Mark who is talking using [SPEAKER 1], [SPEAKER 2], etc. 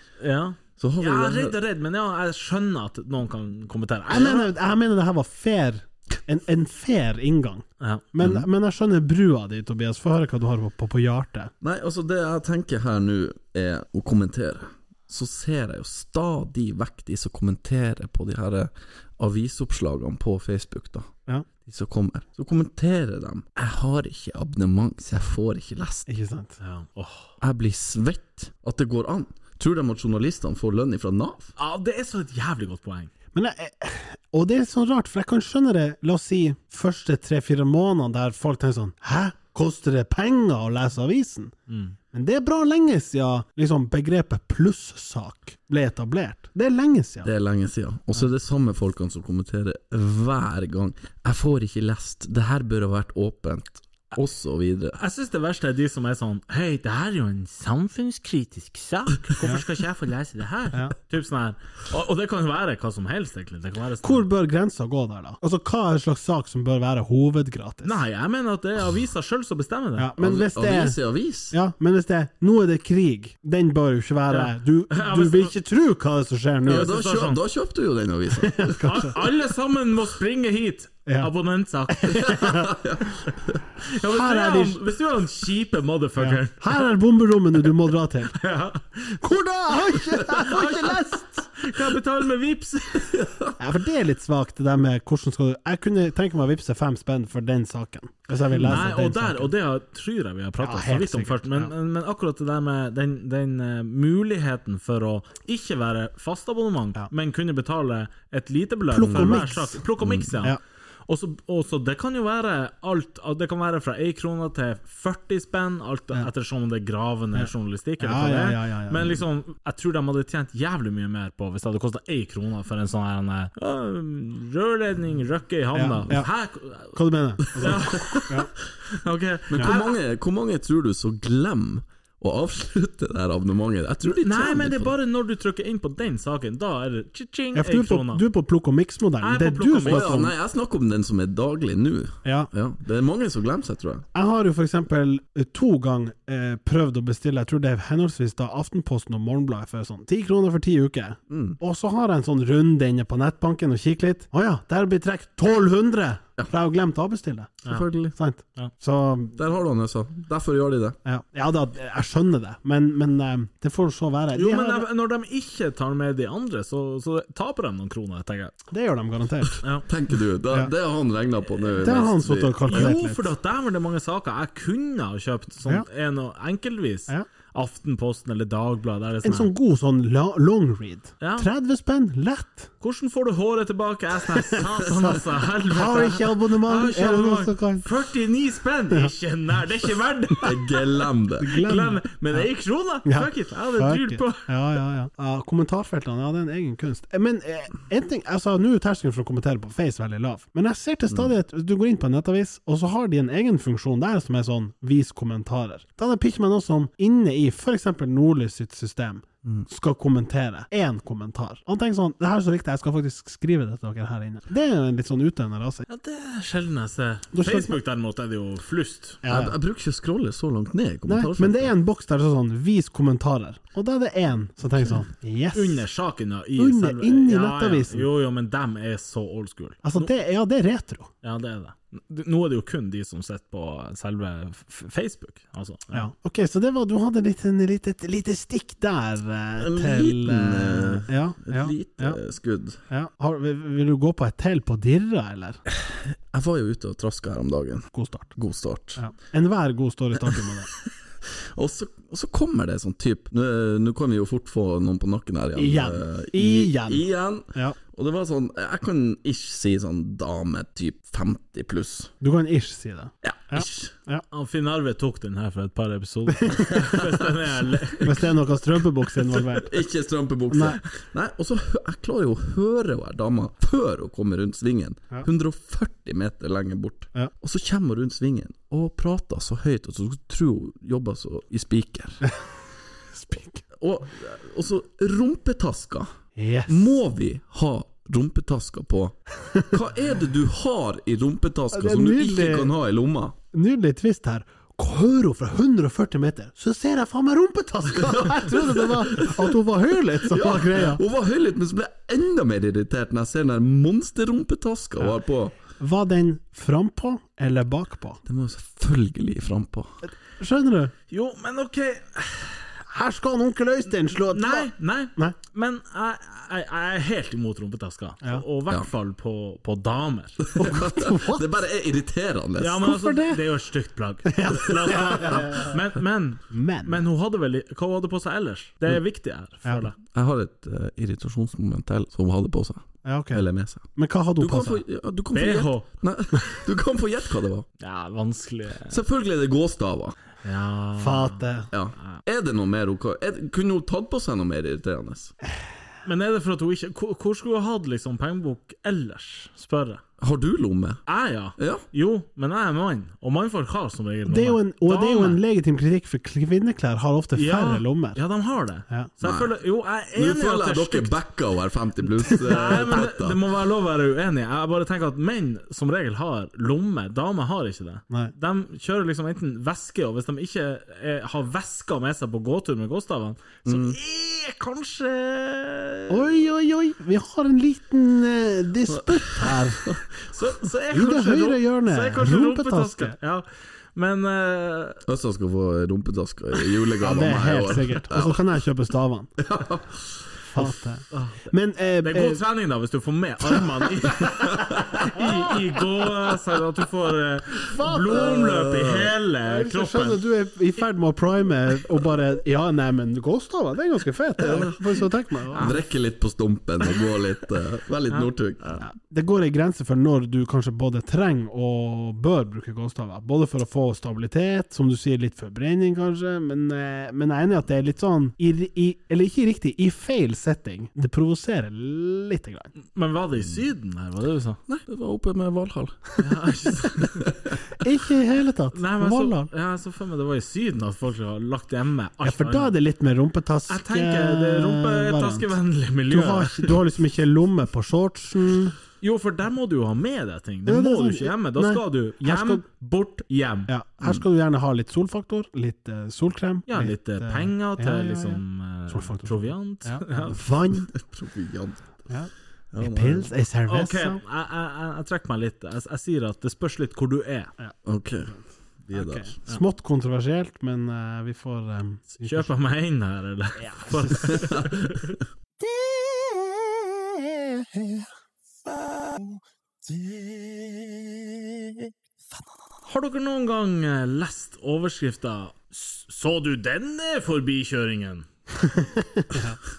[SPEAKER 1] Ja.
[SPEAKER 2] Så har vi
[SPEAKER 1] ja,
[SPEAKER 2] jo det
[SPEAKER 1] redd
[SPEAKER 2] her
[SPEAKER 1] og redd, men ja, jeg skjønner at noen kan kommentere.
[SPEAKER 3] Jeg mener, jeg mener det her var fair. En, en fair inngang.
[SPEAKER 1] Ja.
[SPEAKER 3] Men, men jeg skjønner brua di, Tobias. Få høre hva du har på, på, på hjertet.
[SPEAKER 2] Nei, altså det jeg tenker her nå er å kommentere. Så ser jeg jo stadig vekk de som kommenterer på de her eh, avisoppslagene på Facebook, da.
[SPEAKER 3] Ja.
[SPEAKER 2] De som kommer. Så kommenterer de 'Jeg har ikke abonnement, så jeg får ikke lest'.
[SPEAKER 3] Ikke sant?
[SPEAKER 1] Ja. Åh.
[SPEAKER 2] Jeg blir svett at det går an. Tror de at journalistene får lønn ifra Nav?
[SPEAKER 1] ja, det er så et jævlig godt poeng.
[SPEAKER 3] Men jeg, eh, og det er så rart, for jeg kan skjønne det, la oss si, første tre-fire månedene der folk tenker sånn Hæ, koster det penger å lese avisen?
[SPEAKER 1] Mm.
[SPEAKER 3] Men det er bra lenge siden liksom, begrepet plussak ble etablert. Det er lenge siden.
[SPEAKER 2] Det er lenge siden. Og så er det samme folkene som kommenterer hver gang. 'Jeg får ikke lest', 'det her bør ha vært åpent', og så videre.
[SPEAKER 1] Jeg syns det verste er de som er sånn Hei, det her er jo en samfunnskritisk sak. Hvorfor skal ikke jeg få lese det her? Typ sånn her. Og, og det kan jo være hva som helst, egentlig. Det kan være sånn.
[SPEAKER 3] Hvor bør grensa gå der, da? Altså, hva er en slags sak som bør være hovedgratis?
[SPEAKER 1] Nei, jeg mener at det er avisa sjøl som bestemmer det.
[SPEAKER 3] Ja, men hvis det er
[SPEAKER 2] Avis er avis.
[SPEAKER 3] ja, men hvis det er Nå er det krig, den bør jo ikke være Du,
[SPEAKER 1] Ja,
[SPEAKER 3] du
[SPEAKER 1] hvis
[SPEAKER 3] vil
[SPEAKER 1] det-
[SPEAKER 3] ikke tro hva det er som skjer nå.
[SPEAKER 2] Ja, da,
[SPEAKER 1] det står
[SPEAKER 2] kjøp,
[SPEAKER 1] sånn.
[SPEAKER 2] da kjøpte du jo den avisa.
[SPEAKER 1] Al- Alle sammen må springe hit!
[SPEAKER 3] Ja.
[SPEAKER 1] Abonnentsak. ja, hvis, du
[SPEAKER 3] Her
[SPEAKER 1] er
[SPEAKER 3] er de-
[SPEAKER 1] han, hvis du er han kjipe motherfuckeren
[SPEAKER 3] Her er bomberommene du må dra til.
[SPEAKER 1] ja.
[SPEAKER 3] Hvor da?! Jeg har ikke, jeg får ikke lest!
[SPEAKER 1] Kan jeg betale med vips?
[SPEAKER 3] Ja, for det er litt svakt, det der med hvordan skal du Jeg kunne tenke meg å vippse fem spenn for den saken, hvis jeg vil lese
[SPEAKER 1] Nei, og,
[SPEAKER 3] den
[SPEAKER 1] der,
[SPEAKER 3] saken.
[SPEAKER 1] og det har- tror jeg vi har prata
[SPEAKER 3] Ja,
[SPEAKER 1] så
[SPEAKER 3] helt
[SPEAKER 1] vidt om
[SPEAKER 3] sikkert,
[SPEAKER 1] først, men,
[SPEAKER 3] ja.
[SPEAKER 1] men- men akkurat det der med den, den eh, muligheten for å ikke være fastabonnement,
[SPEAKER 3] Ja.
[SPEAKER 1] men kunne betale et lite beløp
[SPEAKER 3] Plukk
[SPEAKER 1] for
[SPEAKER 3] og
[SPEAKER 1] hver
[SPEAKER 3] mix.
[SPEAKER 1] sak. Plukk og miks,
[SPEAKER 3] Ja.
[SPEAKER 1] ja. Og så- og så det kan jo være alt at Det kan være fra 1 krone til 40 spenn, alt ettersom om det er gravende journalistikk. Eller
[SPEAKER 3] Ja,
[SPEAKER 1] hva det
[SPEAKER 3] ja,
[SPEAKER 1] er.
[SPEAKER 3] ja, ja, ja.
[SPEAKER 1] Men liksom, jeg tror de hadde tjent jævlig mye mer på hvis det hadde kosta 1 krone for en sånn her en, eh, rørledning Røkke i havna.
[SPEAKER 3] Ja, ja.
[SPEAKER 1] Hæ?
[SPEAKER 3] Hva du mener du?
[SPEAKER 1] Ok.
[SPEAKER 2] Men hvor mange, hvor mange tror du som glemmer å avslutte det her abonnementet. Jeg tror de
[SPEAKER 1] Nei, men det er
[SPEAKER 2] på
[SPEAKER 1] bare når du trykker inn på den saken, da er det tjing,
[SPEAKER 3] Ja, for du
[SPEAKER 1] ei
[SPEAKER 3] er på,
[SPEAKER 1] krone.
[SPEAKER 3] du er på plukk og
[SPEAKER 1] Jeg er
[SPEAKER 3] mix-modellen. Det
[SPEAKER 1] på plukk
[SPEAKER 3] du
[SPEAKER 1] og mix.
[SPEAKER 2] Å
[SPEAKER 3] snakker
[SPEAKER 2] ja,
[SPEAKER 3] om.
[SPEAKER 2] nei, jeg snakker om den som er daglig nå.
[SPEAKER 3] Ja.
[SPEAKER 2] Ja, det er mange som glemmer seg, tror jeg.
[SPEAKER 3] Jeg har jo for eksempel eh, to ganger eh, prøvd å bestille, jeg tror det er henholdsvis da Aftenposten og Morgenbladet for sånn ti kroner for ti uker.
[SPEAKER 1] Mm.
[SPEAKER 3] Og så har jeg en sånn runde inne på nettbanken og kikker litt. Å ja, der blir trukket 1200! For jeg har glemt å avbestille.
[SPEAKER 2] Selvfølgelig.
[SPEAKER 3] Sant?
[SPEAKER 1] Ja.
[SPEAKER 3] Så
[SPEAKER 2] Der har du han, altså. Derfor gjør de det.
[SPEAKER 3] ja, ja da, jeg skjønner det, men, men eh, det får så være. De
[SPEAKER 1] Jo, men
[SPEAKER 3] her,
[SPEAKER 1] de- når de ikke tar med de andre, så, så taper de noen kroner, tenker jeg.
[SPEAKER 3] det gjør de garantert.
[SPEAKER 2] Tenker du. Da, Det har han regna på nå.
[SPEAKER 3] Det har han
[SPEAKER 2] mens vi-
[SPEAKER 3] sittet og kalkulert
[SPEAKER 1] Jo, for
[SPEAKER 3] litt.
[SPEAKER 1] da dæven, det er mange saker jeg kunne ha kjøpt sånn
[SPEAKER 3] Ja.
[SPEAKER 1] en og enkeltvis.
[SPEAKER 3] Ja.
[SPEAKER 1] Aftenposten eller Dagbladet. der er
[SPEAKER 3] En
[SPEAKER 1] sånn
[SPEAKER 3] sånn god sånn la, long read.
[SPEAKER 1] Ja.
[SPEAKER 3] 30 spenn, lett.
[SPEAKER 1] her, Hvordan får du håret tilbake? Jeg er sånn her, satan, altså. Helvete.
[SPEAKER 3] Har ikke abonnement,
[SPEAKER 1] Har ikke
[SPEAKER 3] er det noen
[SPEAKER 1] abonnement.
[SPEAKER 3] som kan-
[SPEAKER 1] 49 spenn! Ikke nær, det er ikke verdt det!
[SPEAKER 2] Glem det.
[SPEAKER 1] Glem det. Men ei krone? Fuck it, jeg hadde
[SPEAKER 3] fuck
[SPEAKER 1] drylt
[SPEAKER 3] it.
[SPEAKER 1] på.
[SPEAKER 3] Ja, ja, ja. ja kommentarfeltene, ja, det er en egen kunst. Eh, Men eh, en ting, altså, nå er terskelen for å kommentere på Face veldig lav, men jeg ser
[SPEAKER 1] Mm.
[SPEAKER 3] til stadighet Du går inn på en nettavis, og så har de en egen funksjon der som er sånn 'vis kommentarer'. Da er det pitcher meg noe som inne i f.eks. Nordlys sitt system
[SPEAKER 1] Mm.
[SPEAKER 3] skal kommentere én kommentar. Han tenker sånn 'det her er så viktig, jeg skal faktisk skrive det til dere her inne'. Det er jo en litt sånn utøvende rase.
[SPEAKER 1] Ja, det er sjelden jeg ser.
[SPEAKER 3] Da skjønner-
[SPEAKER 1] Facebook derimot er det jo flust.
[SPEAKER 2] Jeg, jeg bruker ikke å scrolle så langt ned i
[SPEAKER 3] Eh, Nei, men det
[SPEAKER 2] kommentarfeltet.
[SPEAKER 3] er en boks der det står sånn 'vis kommentarer', og da er det én som tenker sånn 'yes'.
[SPEAKER 1] Under saken, ja. I
[SPEAKER 3] Under-
[SPEAKER 1] selve-
[SPEAKER 3] inni
[SPEAKER 1] ja,
[SPEAKER 3] nettavisen.
[SPEAKER 1] Ja. Jo, jo, men dem er så old school.
[SPEAKER 3] Altså, det, ja, det er retro.
[SPEAKER 1] Ja, det er det. Nå er det jo kun de som sitter på selve f Facebook, altså.
[SPEAKER 3] Ja. Ok, så det var, du hadde litt, en, litt, et lite stikk der eh,
[SPEAKER 2] En
[SPEAKER 3] til
[SPEAKER 2] liten,
[SPEAKER 3] eh, Ja. ja,
[SPEAKER 2] Et lite
[SPEAKER 3] ja,
[SPEAKER 2] eh, skudd.
[SPEAKER 3] ja. Har, vil, vil du gå på et til på Dirra, eller?
[SPEAKER 2] Jeg var jo ute og traska her om dagen.
[SPEAKER 3] God start.
[SPEAKER 2] God start.
[SPEAKER 3] Ja. Enhver god story starter med det.
[SPEAKER 2] Og så, og så kommer det sånn type Nå nå kan vi jo fort få noen på nakken her igjen.
[SPEAKER 3] Igjen.
[SPEAKER 2] Eh, i-
[SPEAKER 3] Igjen.
[SPEAKER 2] igjen.
[SPEAKER 3] Ja.
[SPEAKER 2] Og det var sånn Jeg kan ikke si sånn dame typ 50 pluss.
[SPEAKER 3] Du kan ish si det.
[SPEAKER 2] Ja, ikke.
[SPEAKER 1] Han Finn Arve tok den her for et par episoder. Hvis den er le-
[SPEAKER 3] Hvis det er noe strømpebukse involvert.
[SPEAKER 2] Ikke strømpebukse. Nei. og så hø- Jeg klarer jo å høre hun her dama før hun kommer rundt svingen. 140 meter lenger bort.
[SPEAKER 3] Ja.
[SPEAKER 2] Og så kommer hun rundt svingen og prater så høyt, og så tror hun jobber så i spiker. og, og så rumpetaska.
[SPEAKER 3] Yes.
[SPEAKER 2] Må vi ha rumpetaska på? Hva er det du har i rumpetaska
[SPEAKER 3] Ja, det er
[SPEAKER 2] som du
[SPEAKER 3] nydelig.
[SPEAKER 2] ikke kan ha i lomma?
[SPEAKER 3] Nydelig twist her. Hører hun fra 140 meter, så ser jeg faen meg rumpetaska! Jeg trodde det var at hun var høylytt som var greia.
[SPEAKER 2] Hun var høylytt, men så ble jeg enda mer irritert når jeg ser den der monsterrumpetaska hun har på.
[SPEAKER 3] Var den frampå eller bakpå?
[SPEAKER 2] Det må jo selvfølgelig frampå.
[SPEAKER 3] Skjønner du?
[SPEAKER 1] Jo, men OK.
[SPEAKER 3] Her skal han onkel Øystein slå et
[SPEAKER 1] Nei, nei.
[SPEAKER 3] Nei.
[SPEAKER 1] Men jeg, jeg, jeg er helt imot rumpetasker. Og i
[SPEAKER 2] Ja.
[SPEAKER 1] hvert fall på, på damer.
[SPEAKER 3] What?
[SPEAKER 2] Det bare er irriterende.
[SPEAKER 1] Ja, men
[SPEAKER 3] Hvorfor
[SPEAKER 1] altså,
[SPEAKER 3] det?
[SPEAKER 1] Det er jo et stygt plagg. La oss ta det. Men, men,
[SPEAKER 3] Men.
[SPEAKER 1] men hun hadde vel Hva hun hadde på seg ellers? Det
[SPEAKER 3] Mm.
[SPEAKER 1] er viktig her, føler jeg.
[SPEAKER 2] Jeg har et eh, irritasjonsmoment til som hun hadde på seg.
[SPEAKER 3] Ja, ok.
[SPEAKER 2] Eller med seg.
[SPEAKER 3] Men hva hadde
[SPEAKER 2] Du
[SPEAKER 3] hun på
[SPEAKER 2] kan få
[SPEAKER 3] seg?
[SPEAKER 2] ja, du kan få
[SPEAKER 1] BH.
[SPEAKER 2] gjette- Nei, Du kan få gjette hva det var.
[SPEAKER 1] Ja, vanskelig
[SPEAKER 2] Selvfølgelig er det gåstaver.
[SPEAKER 1] Ja
[SPEAKER 3] Fate.
[SPEAKER 2] Ja. Er det noe mer hun kan er, Kunne hun tatt på seg noe mer irriterende?
[SPEAKER 1] Men er det for at hun ikke hvor- Hvor skulle hun hatt liksom pengebok ellers, spør jeg.
[SPEAKER 2] Har du lomme?
[SPEAKER 1] Jeg, ja.
[SPEAKER 2] Ja.
[SPEAKER 1] Jo, men jeg er mann, og mannfolk har som regel
[SPEAKER 3] Det er jo en, og det er jo en
[SPEAKER 1] Dame-
[SPEAKER 3] legitim kritikk, for kvinneklær har ofte færre lommer.
[SPEAKER 1] Ja, de har det.
[SPEAKER 3] Ja.
[SPEAKER 1] Så jeg føler Jo, jeg er
[SPEAKER 2] Nå
[SPEAKER 1] enig i
[SPEAKER 2] føler
[SPEAKER 1] at
[SPEAKER 2] jeg
[SPEAKER 1] det er
[SPEAKER 2] dere
[SPEAKER 1] stygt.
[SPEAKER 2] backa over 50 pluss.
[SPEAKER 1] Nei, men det, det
[SPEAKER 2] Uh,
[SPEAKER 1] må være lov å være uenig. Jeg bare tenker at menn som regel har lomme, damer har ikke det.
[SPEAKER 3] Nei.
[SPEAKER 1] De kjører liksom enten veske, og hvis de ikke er, har veska med seg på gåtur med gåstavene, så
[SPEAKER 3] Mm.
[SPEAKER 1] er kanskje
[SPEAKER 3] Oi, oi, oi! Vi har en liten eh, disputt her.
[SPEAKER 1] Så, så er
[SPEAKER 3] I det
[SPEAKER 1] kanskje
[SPEAKER 3] høyre
[SPEAKER 1] rom-
[SPEAKER 3] hjørnet,
[SPEAKER 1] så er kanskje
[SPEAKER 3] rumpetaske.
[SPEAKER 1] rumpetaske. Ja. Men eh,
[SPEAKER 2] Østra skal få rumpetasker i
[SPEAKER 3] Ja,
[SPEAKER 2] julegave
[SPEAKER 3] det
[SPEAKER 2] av
[SPEAKER 3] er
[SPEAKER 2] meg i
[SPEAKER 3] helt
[SPEAKER 2] år.
[SPEAKER 3] sikkert. Og så kan jeg kjøpe stavene. Fate. Men eh,
[SPEAKER 1] Ah. det er
[SPEAKER 3] eh,
[SPEAKER 1] god trening, da, hvis du får med armene i, i, i gåser, at du får eh, blodomløp i hele
[SPEAKER 3] Eh, jeg
[SPEAKER 1] kroppen.
[SPEAKER 3] skjønner du er i ferd med å prime og bare Ja, nei, men gåstaver, det er ganske fett. Det, får jeg så tenke meg.
[SPEAKER 2] Drikke litt på stumpen og gå litt uh, Være litt Northug.
[SPEAKER 3] det går ei grense for når du kanskje både trenger og bør bruke gåstaver. Både for å få stabilitet, som du sier, litt forbrenning kanskje, men, eh, men jeg er enig i at det er litt sånn i, i, Eller ikke riktig, i feil setting. Det provoserer lite grann.
[SPEAKER 1] Men var det i Syden her, var det du sa?
[SPEAKER 2] Nei, det var oppe med Valhall.
[SPEAKER 1] Ja, ikke sant?
[SPEAKER 3] Ikke i hele tatt.
[SPEAKER 1] Nei, men altså, jeg så,
[SPEAKER 3] Valhall.
[SPEAKER 1] ja, jeg så for meg det var i Syden at folk har lagt hjemme alt
[SPEAKER 3] Ja, for da er det litt mer rumpetaske...
[SPEAKER 1] Jeg tenker det er rumpetaskevennlig
[SPEAKER 3] Du
[SPEAKER 1] miljø.
[SPEAKER 3] har, ikke- du har liksom ikke lomme på shortsen.
[SPEAKER 1] Jo, for der må du jo ha med deg ting. Det
[SPEAKER 3] Ja, det er
[SPEAKER 1] må du
[SPEAKER 3] sant.
[SPEAKER 1] ikke hjemme. Da
[SPEAKER 3] Nei.
[SPEAKER 1] skal du
[SPEAKER 3] Her
[SPEAKER 1] hjem,
[SPEAKER 3] skal-
[SPEAKER 1] bort, hjem.
[SPEAKER 3] Ja, her skal du gjerne ha litt solfaktor, litt eh, solkrem.
[SPEAKER 1] Ja, litt eh,
[SPEAKER 3] eh,
[SPEAKER 1] penger til
[SPEAKER 3] ja, ja, ja.
[SPEAKER 1] liksom eh,
[SPEAKER 3] Solfaktor.
[SPEAKER 1] proviant.
[SPEAKER 3] ja. Vann,
[SPEAKER 2] Proviant.
[SPEAKER 3] ja.
[SPEAKER 2] Ja, nei.
[SPEAKER 3] pils, ei
[SPEAKER 1] OK,
[SPEAKER 3] cerveza.
[SPEAKER 1] jeg, jeg, jeg, jeg trekker meg litt. Jeg, jeg sier at det spørs litt hvor du er.
[SPEAKER 2] Ok, vi er
[SPEAKER 1] Ok.
[SPEAKER 2] der.
[SPEAKER 3] Smått kontroversielt, men eh, vi får eh, vi får
[SPEAKER 1] Kjøper jeg meg inn her, eller? For, har dere noen gang eh, lest overskrifta «S- 'Så du denne forbikjøringen'?
[SPEAKER 3] Ja,